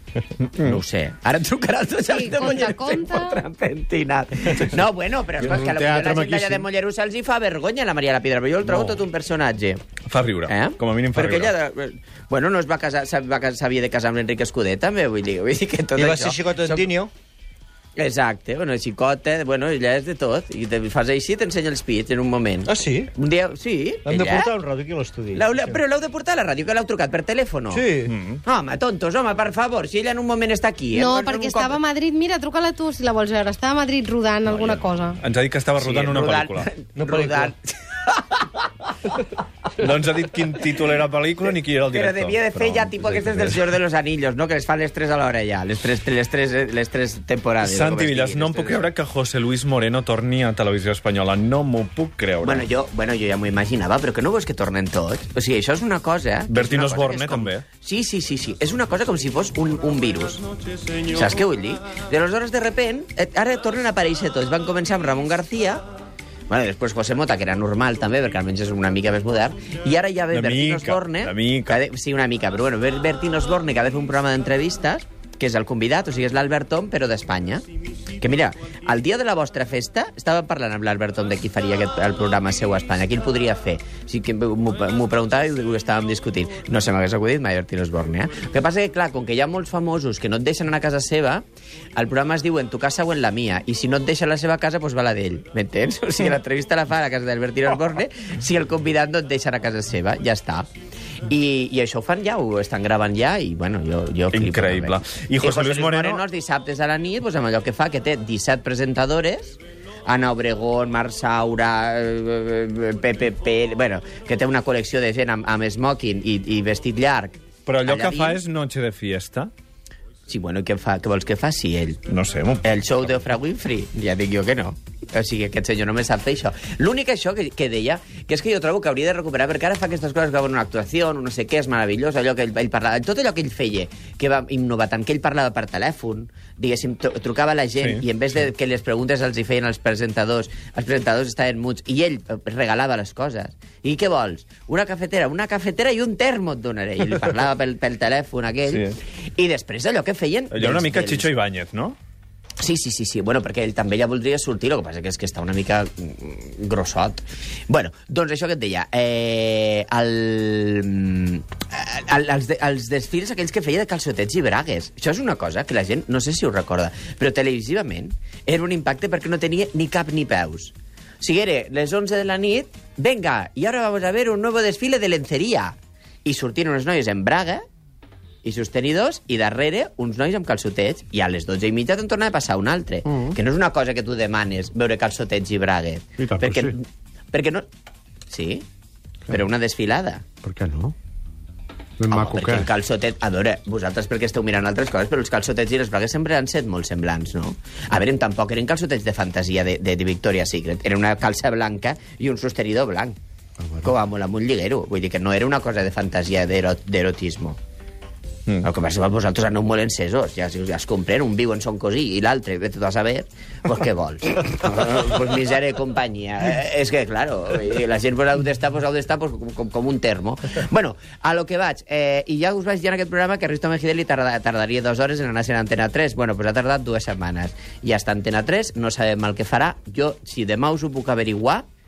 No ho sé. Ara em trucaran tots els Sí, de compte, Mollerussa i compte. fotran pentinat. No, bueno, però És escolta, un que a la teatre millor la gent d'allà maquíssim. de Mollerussa els hi fa vergonya la Maria la Piedra, però jo el trobo tot un personatge. Fa riure. Eh? Com a mínim fa Perquè riure. ella... de- eh, Bueno, no es va casar... s'ha- va cas- S'havia de casar amb l'Enric Escudé, també, vull dir, vull dir que tot I va això... ser xicot d'Antinio. Exacte, bueno, xicota, bueno, ella és de tot. I te fas així i t'ensenya els pits en un moment. Ah, sí? Un dia... Sí, L'hem de ella. portar un rato aquí a l'estudi. L'heu- l'heu- Però l'heu de portar a la ràdio, que l'heu trucat per telèfon. Sí. Home, tontos, home, per favor, si ella en un moment està aquí... eh, No, en un perquè cop- estava a Madrid. Mira, truca-la tu, si la vols veure. Estava a Madrid rodant alguna cosa. Ens ha dit que estava rodant una rodant- pel·lícula. Una rodant- No ens Doncs ha dit quin títol era la pel·lícula ni qui era el Però director. devia de fer ja tipus aquestes del Senyor de los Anillos, no? Que les fan les 3 a l'hora ja, les 3, les 3, les 3 temporades. com Santi es Villas, diguin, no les em puc tres. creure que José Luis Moreno torni a Televisió Espanyola. No m'ho puc creure. Bueno, jo, bueno, jo ja m'ho imaginava, però que no veus que tornen tots? O sigui, això és una cosa... eh? Bertín És una cosa Osborne, que és com... també. Sí, sí, sí, sí. És una cosa com si fos un, un virus. Saps què vull dir? I aleshores, de repent, eh, ara tornen a aparèixer tots. Van començar amb Ramon García, Bueno, després José Mota, que era normal també, perquè almenys és una mica més modern, i ara ja ve Una Bertín mica, Osborne... una mica. que ha de- Sí, una mica, però bueno, ve Bertín Osborne, que ha de fer un programa d'entrevistes, que és el convidat, o sigui, és l'Albert Tom, però d'Espanya. Que mira, el dia de la vostra festa estava parlant amb l'Albert Tom de qui faria aquest, el programa seu a Espanya, qui el podria fer. O sigui, que m'ho m'ho preguntava i ho estàvem discutint. No se m'hagués acudit mai Bertín Osborne, eh? El que passa que, clar, com que hi ha molts famosos que no et deixen anar a casa seva, el programa es diu en tu casa o en la mia, i si no et deixa a la seva casa, doncs va la d'ell, m'entens? O sigui, l'entrevista la fa a la casa d'Albertín Osborne, si el convidat no et deixa anar a casa seva, ja està. I, I això ho fan ja, ho estan gravant ja, i bueno, jo... jo flipo Eh, Increïble. també. I José Luis Moreno- els dissabtes a la nit, doncs amb allò que fa, que té 17 presentadores, Ana Obregón, Mar Saura, eh, eh, Pepe Pérez... Bueno, que té una col·lecció de gent amb, amb smoking i, i vestit llarg. Però allò Allà que fa dins- és noche de fiesta. Sí, bueno, què, fa, què vols que faci ell? No sé, m'ho... El show de Oprah Winfrey? Ja dic jo que no. O sigui, aquest senyor només sap fer això. L'únic això que, que deia, que és que jo trobo que hauria de recuperar, perquè ara fa aquestes coses, grava una actuació, un no sé què, és meravellós, allò que ell, ell parlava, tot allò que ell feia, que va innovar tant, que ell parlava per telèfon, diguéssim, tru- trucava a la gent, Sí. sí. i en vez de que les preguntes els hi feien els presentadors, els presentadors estaven muts, i ell eh, regalava les coses. I què vols? Una cafetera, una cafetera i un termo et donaré. I li parlava pel, pel telèfon aquell. Sí. I després allò que feien... Allò una dels- mica dels- Chicho Ibáñez, no? Sí, sí, sí, sí. Bueno, perquè ell també ja voldria sortir, el que passa que és que està una mica mm, grossot. Bueno, doncs això que et deia. Eh, el, mm, el, els, de, els desfils aquells que feia de calçotets i bragues. Això és una cosa que la gent, no sé si ho recorda, però televisivament era un impacte perquè no tenia ni cap ni peus. O sigui, era les 11 de la nit, venga, i ara vamos a ver un nuevo desfile de lencería. I sortien unes noies en braga, i sostenidors, i darrere uns nois amb calçotets, i a les 12 i mitja te'n torna a passar un altre. Mm. Que no és una cosa que tu demanes, veure calçotets i bragues. I tant que perquè, sí. perquè no... Sí? Però una desfilada. Per què no? Ben Home, maco perquè que... el calçotet... A veure, vosaltres perquè esteu mirant altres coses, però els calçotets i les bragues sempre han set molt semblants, no? A veure, tampoc eren calçotets de fantasia de, de, de Victoria's Secret. Era una calça blanca i un sostenidor blanc. Ah, bueno. Com a molt amb un lliguero. Vull dir que no era una cosa de fantasia d'ero- d'erotisme. Mm. El que passa és que vosaltres aneu molt encesos. Ja, ja es compren, un viu en son cosí i l'altre, vete tu a saber, pues què vols? pues misèria i companyia. Eh, és que, claro, i la gent pues, heu d'estar, pues, heu d'estar pues, com- com, com un termo. Bueno, a lo que vaig, eh, i ja us vaig dir en aquest programa que Risto Mejideli tarda, tardaria dues hores en anar a Antena 3. Bueno, pues ha tardat dues setmanes. I està a Antena 3, no sabem el que farà. Jo, si demà us ho puc averiguar,